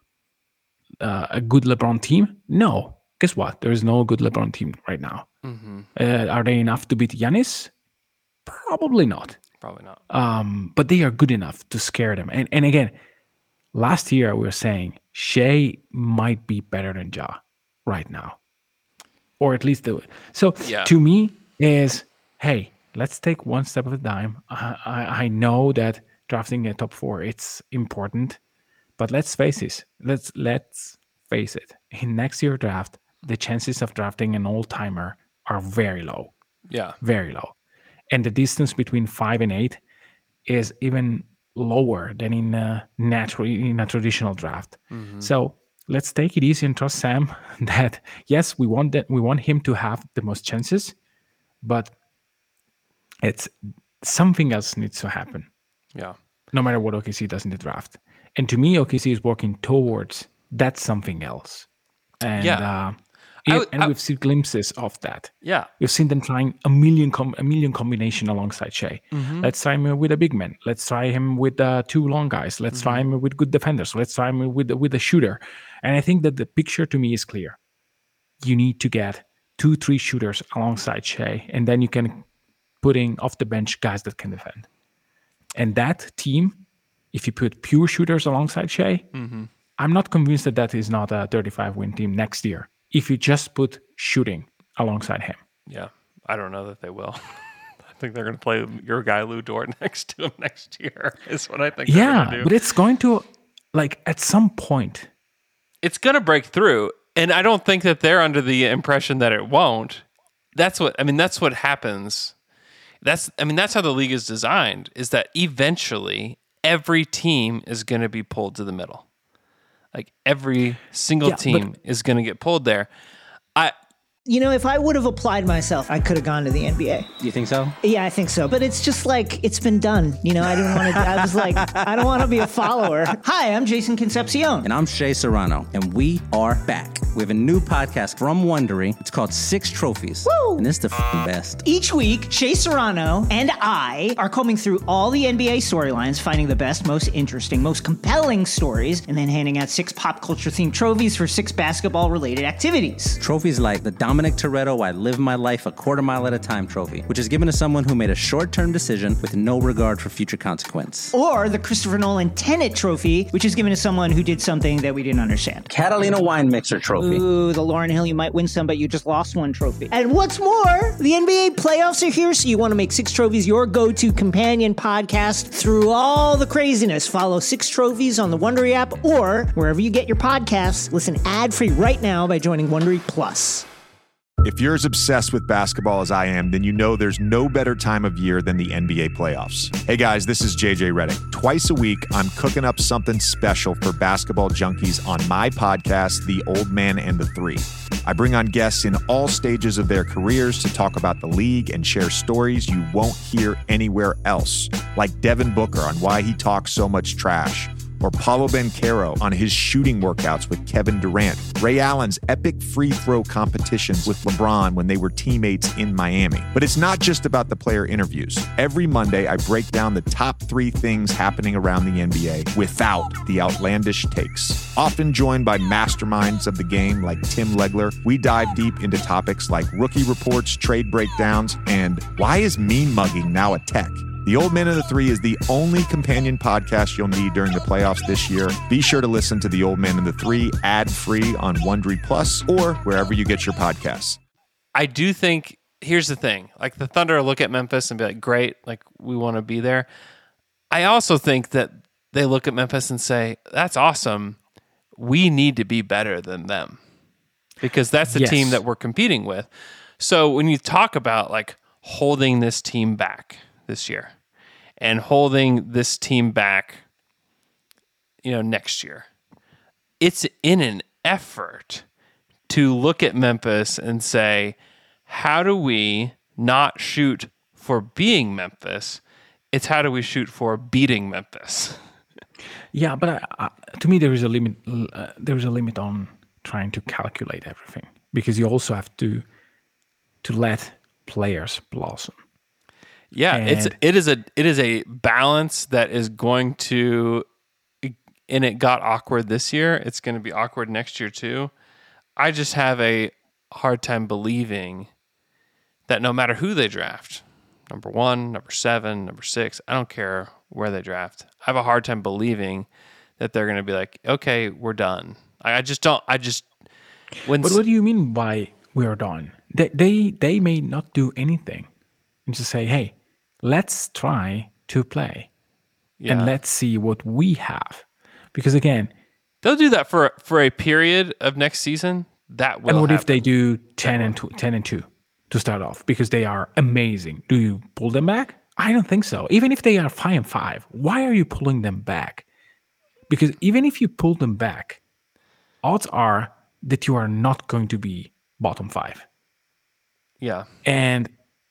uh, a good LeBron team? No. Guess what? There is no good LeBron team right now. Mm-hmm. Uh, are they enough to beat Giannis? Probably not. Probably not. Um, but they are good enough to scare them. And and again, last year we were saying Shai might be better than Ja right now, or at least do it. So yeah. to me is hey, let's take one step at a time. I, I, I know that drafting a top four it's important, but let's face this. Let's let's face it. In next year draft, the chances of drafting an old timer are very low. Yeah, very low, and the distance between five and eight is even lower than in a natural in a traditional draft. Mm-hmm. So let's take it easy and trust Sam that yes, we want that we want him to have the most chances, but it's something else needs to happen. Yeah. No matter what OKC does in the draft. And to me, OKC is working towards that something else. And Yeah. uh, I and, would- and we've seen glimpses of that. Yeah. We've seen them trying a million com- a million combination alongside Shai. Mhm. Let's try him with a big man. Let's try him with uh, two long guys. Let's try Mm-hmm. him with good defenders. Let's try him with with a shooter. And I think that the picture to me is clear. You need to get two, three shooters alongside Shai, and then you can put in off the bench guys that can defend. And that team, if you put pure shooters alongside Shai, Mhm. I'm not convinced that that is not a 35 win team next year. If you just put shooting alongside him. Yeah. I don't know that they will. I think they're going to play your guy Lu Dort next to him next year. Is what I think. Yeah, do. but it's going to like at some point. It's going to break through and i don't think that they're under the impression that it won't. That's what i mean that's what happens. That's i mean that's how the league is designed is that eventually every team is going to be pulled to the middle. Like every single Yeah, but- team is going to get pulled there. I You know, if I would have applied myself, I could have gone to the NBA. You think so? Yeah, I think so. But it's just like it's been done. You know, I didn't want to. I was like, I don't want to be a follower. Hi, I'm Jason Concepcion. And I'm Shea Serrano, and we are back. We have a new podcast from Wondery. It's called Six Trophies. Woo! And it's the f***ing best. Each week, Shea Serrano and I are combing through all the NBA storylines, finding the best, most interesting, most compelling stories, and then handing out six pop culture themed trophies for six basketball related activities. Trophies like the Dominic Toretto I Live My Life a Quarter Mile at a Time trophy, which is given to someone who made a short term decision with no regard for future consequence. Or the Christopher Nolan Tenet Trophy, which is given to someone who did something that we didn't understand. Catalina Wine Mixer trophy. Ooh, the Lauryn Hill, you might win some, but you just lost one trophy. And what's more, the NBA playoffs are here, so you want to make Six Trophies your go to companion podcast through all the craziness. Follow Six Trophies on the Wondery app or wherever you get your podcasts. Listen ad free right now by joining Wondery Plus. If you're as obsessed with basketball as I am, then you know there's no better time of year than the NBA playoffs. Hey guys, this is JJ Redick. Twice a week, I'm cooking up something special for basketball junkies on my podcast, The Old Man and the Three. I bring on guests in all stages of their careers to talk about the league and share stories you won't hear anywhere else, like Devin Booker on why he talks so much trash or Paolo Banchero on his shooting workouts with Kevin Durant, Ray Allen's epic free throw competitions with LeBron when they were teammates in Miami. But it's not just about the player interviews. Every Monday, I break down the top three things happening around the NBA without the outlandish takes. Often joined by masterminds of the game like Tim Legler, we dive deep into topics like rookie reports, trade breakdowns, and why is mean mugging now a tech? The Old Man of the Three is the only companion podcast you'll need during the playoffs this year. Be sure to listen to The Old Man of the Three ad free on Wondery Plus or wherever you get your podcasts. I do think here's the thing. Like the Thunder look at Memphis and be like, "Great, like we want to be there." I also think that they look at Memphis and say, "That's awesome. We need to be better than them." Because that's the Yes. team that we're competing with. So when you talk about like holding this team back this year and holding this team back you know next year, it's in an effort to look at Memphis and say, how do we not shoot for being Memphis? It's how do we shoot for beating Memphis? Yeah, but I, I, to me there is a limit. Uh, there is a limit on trying to calculate everything because you also have to to let players blossom. Yeah, it's And- it is a it is a balance that is going to and it got awkward this year. It's going to be awkward next year too. I just have a hard time believing that no matter who they draft, number 1, number 7, number 6, I don't care where they draft. I have a hard time believing that they're going to be like, "Okay, we're done." I, I just don't I just when But what do you mean by we're done? They they they may not do anything, and just say, "Hey, let's try to play, Yeah. and let's see what we have." Because again, they'll do that for for a period of next season. That will and what if they do ten and two, 10 and two to start off because they are amazing? Do you pull them back? I don't think so. Even if they are five and five, why are you pulling them back? Because even if you pull them back, odds are that you are not going to be bottom five. Yeah. And